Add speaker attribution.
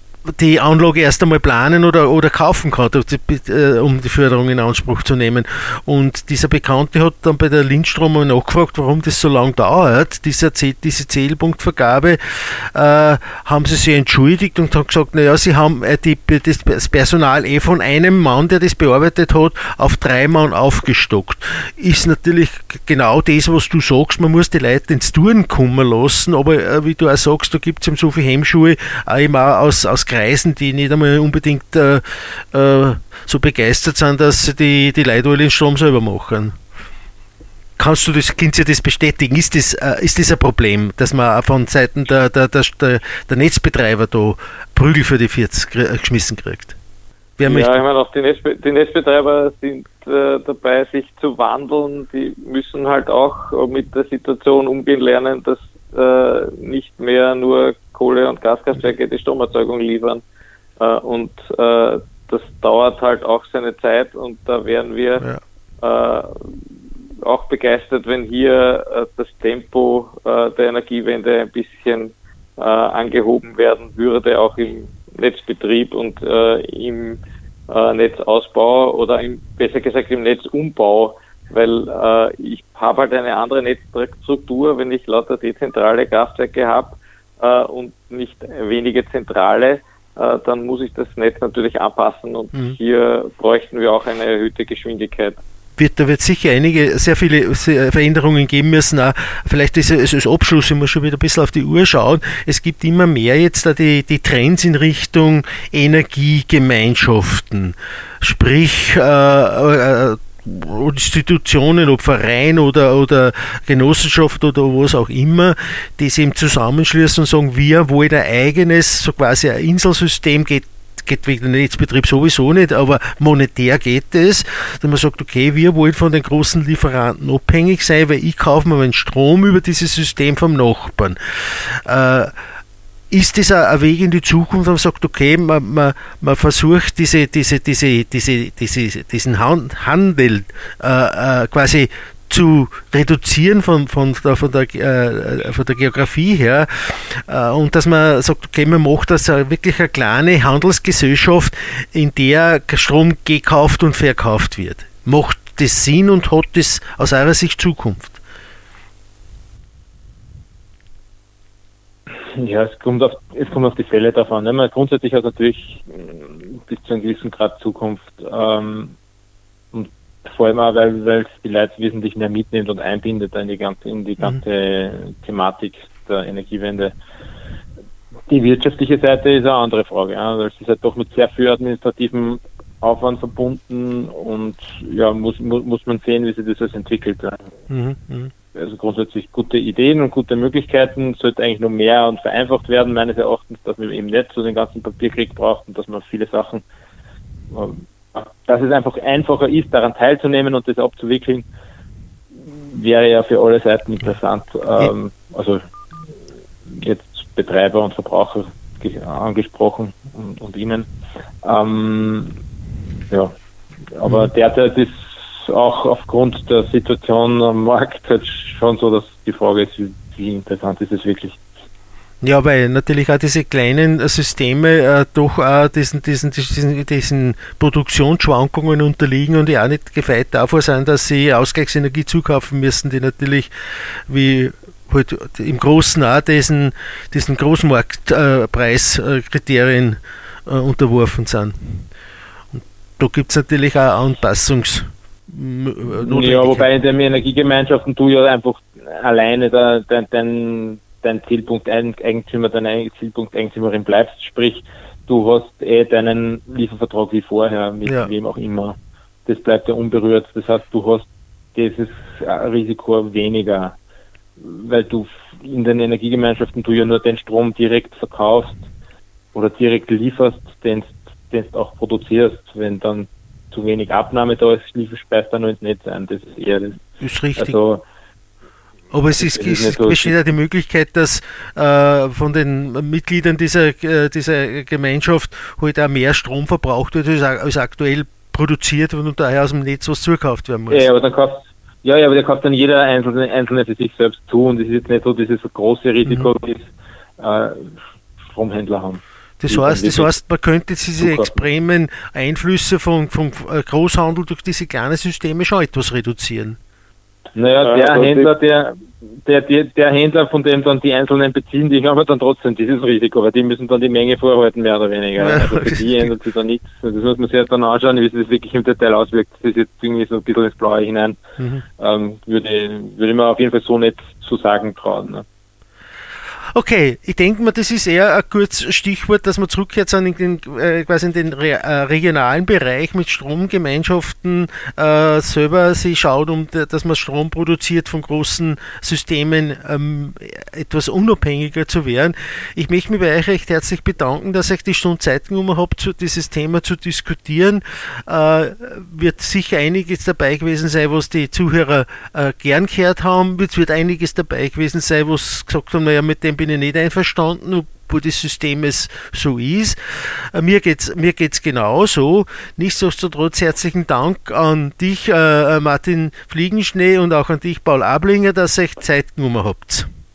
Speaker 1: die Anlage erst einmal planen oder, oder kaufen kann, äh, um die Förderung in Anspruch zu nehmen. Und dieser Bekannte hat dann bei der Lindstrom mal nachgefragt, warum das so lange dauert, diese, diese Zählpunktvergabe. Äh, haben sie sich entschuldigt und haben gesagt, naja, sie haben äh, die, das Personal eh von einem Mann, der das bearbeitet hat, auf drei Mann aufgestockt. Ist natürlich genau das, was du sagst, man muss die Leute ins Touren kommen lassen, aber äh, wie du auch sagst, da gibt es eben so viele Hemmschuhe, auch immer aus, aus Kreisen, die nicht einmal unbedingt äh, äh, so begeistert sind, dass sie die, die Leute alle den Strom selber machen. Kannst du das, kannst du das bestätigen? Ist das, äh, ist das ein Problem, dass man von Seiten der, der, der, der Netzbetreiber da Prügel für die 40 äh, geschmissen kriegt?
Speaker 2: Wer ja, ich meine, auch die, Netzbe die Netzbetreiber sind äh, dabei, sich zu wandeln. Die müssen halt auch mit der Situation umgehen lernen, dass äh, nicht mehr nur Kohle- und Gaskraftwerke die Stromerzeugung liefern. Äh, und äh, das dauert halt auch seine Zeit und da wären wir ja. äh, auch begeistert, wenn hier das Tempo der Energiewende ein bisschen angehoben werden würde, auch im Netzbetrieb und im Netzausbau oder im, besser gesagt im Netzumbau, weil äh, ich habe halt eine andere Netzstruktur, wenn ich lauter dezentrale Kraftwerke habe äh, und nicht wenige zentrale, äh, dann muss ich das Netz natürlich anpassen und mhm. hier bräuchten wir auch eine erhöhte Geschwindigkeit
Speaker 1: wird, da wird sicher einige, sehr viele Veränderungen geben müssen. Auch vielleicht ist es als Abschluss, ich muss schon wieder ein bisschen auf die Uhr schauen. Es gibt immer mehr jetzt da die, die Trends in Richtung Energiegemeinschaften. Sprich, äh, äh, Institutionen, ob Verein oder, oder Genossenschaft oder was auch immer, die sich eben zusammenschließen und sagen, wir wollen ein eigenes, so quasi ein Inselsystem, geht geht wegen dem Netzbetrieb sowieso nicht, aber monetär geht es, dass man sagt, okay, wir wollen von den großen Lieferanten abhängig sein, weil ich kaufe mir meinen Strom über dieses System vom Nachbarn. Äh, ist das ein Weg in die Zukunft, man sagt, okay, man, man, man versucht diese, diese, diese, diese, diese, diesen Handel äh, äh, quasi zu reduzieren von, von, der, von, der, äh, von der Geografie her äh, und dass man sagt, okay, man macht das wirklich eine kleine Handelsgesellschaft, in der Strom gekauft und verkauft wird. Macht das Sinn und hat das aus eurer Sicht Zukunft?
Speaker 3: Ja, es kommt auf, es kommt auf die Fälle davon. Ne? Grundsätzlich hat natürlich bis zu einem gewissen Grad Zukunft. Ähm, vor allem auch, weil, es die Leute wesentlich mehr mitnimmt und einbindet in die ganze, in die mhm. ganze mhm. Thematik der Energiewende. Die wirtschaftliche Seite ist eine andere Frage, ja, weil es ist halt doch mit sehr viel administrativen Aufwand verbunden und ja, muss, muss, muss man sehen, wie sich das alles entwickelt. Mhm, mh. Also grundsätzlich gute Ideen und gute Möglichkeiten, sollte eigentlich noch mehr und vereinfacht werden, meines Erachtens, dass man eben nicht so den ganzen Papierkrieg braucht und dass man viele Sachen dass es einfach einfacher ist, daran teilzunehmen und das abzuwickeln, wäre ja für alle Seiten interessant. Ähm, also jetzt Betreiber und Verbraucher angesprochen und, und Ihnen. Ähm, ja, aber mhm. derzeit ist auch aufgrund der Situation am Markt halt schon so, dass die Frage ist, wie, interessant ist es wirklich.
Speaker 1: Ja, weil natürlich auch diese kleinen Systeme äh, doch auch diesen, diesen, diesen, diesen Produktionsschwankungen unterliegen und ja auch nicht gefeit davor sein, dass sie Ausgleichsenergie zukaufen müssen, die natürlich wie halt im Großen auch diesen, diesen Großmarktpreiskriterien äh, äh, unterworfen sind. Und da gibt es natürlich auch Anpassungs-
Speaker 3: ja, wobei in den Energiegemeinschaften du ja einfach alleine dein, dein, dein Zielpunkt Eigentümer, deine Zielpunkt Eigentümerin bleibst, sprich, du hast eh deinen Liefervertrag wie vorher, mit ja. wem auch immer. Das bleibt ja unberührt. Das heißt, du hast dieses Risiko weniger, weil du in den Energiegemeinschaften du ja nur den Strom direkt verkaufst oder direkt lieferst, den du auch produzierst. Wenn dann zu wenig Abnahme da ist, speist dann ins Netz ein. Das ist eher das.
Speaker 1: Ist richtig. Also, aber es, ist, es besteht ja die Möglichkeit, dass äh, von den Mitgliedern dieser, äh, dieser Gemeinschaft halt auch mehr Strom verbraucht wird, als, als aktuell produziert wird und daher aus dem Netz was zugekauft werden muss.
Speaker 3: Ja, aber dann kauft, ja, ja, aber der kauft dann jeder Einzelne, Einzelne für sich selbst zu und es ist jetzt nicht so dieses große Risiko, mhm. das äh, Stromhändler haben.
Speaker 1: Das heißt, das heißt, man könnte diese extremen Einflüsse vom, vom Großhandel durch diese kleinen Systeme schon etwas reduzieren.
Speaker 3: Naja, der Händler, der, der, der, der, Händler, von dem dann die Einzelnen beziehen, die haben dann trotzdem dieses Risiko, weil die müssen dann die Menge vorhalten, mehr oder weniger. Also für die ändert sich dann nichts. Das muss man sich halt dann anschauen, wie sich das wirklich im Detail auswirkt. Das ist jetzt irgendwie so ein bisschen ins Blaue hinein. Mhm. Ähm, würde, würde ich mir auf jeden Fall so nicht zu sagen trauen. Ne?
Speaker 1: Okay, ich denke mal, das ist eher ein kurzes Stichwort, dass man zurückkehrt in den, äh, quasi in den re äh, regionalen Bereich mit Stromgemeinschaften äh, selber sich schaut, um dass man Strom produziert von großen Systemen ähm, etwas unabhängiger zu werden. Ich möchte mich bei euch recht herzlich bedanken, dass ich die Stunde Zeit genommen habe, zu, dieses Thema zu diskutieren. Äh, wird sicher einiges dabei gewesen sein, was die Zuhörer äh, gern gehört haben. Es wird einiges dabei gewesen sein, was gesagt haben, naja, mit dem bin ich nicht einverstanden, wo das System es so ist. Äh, mir geht es mir geht's genauso. Nichtsdestotrotz herzlichen Dank an dich, äh, Martin Fliegenschnee, und auch an dich, Paul Ablinger, dass ihr euch Zeit genommen habt.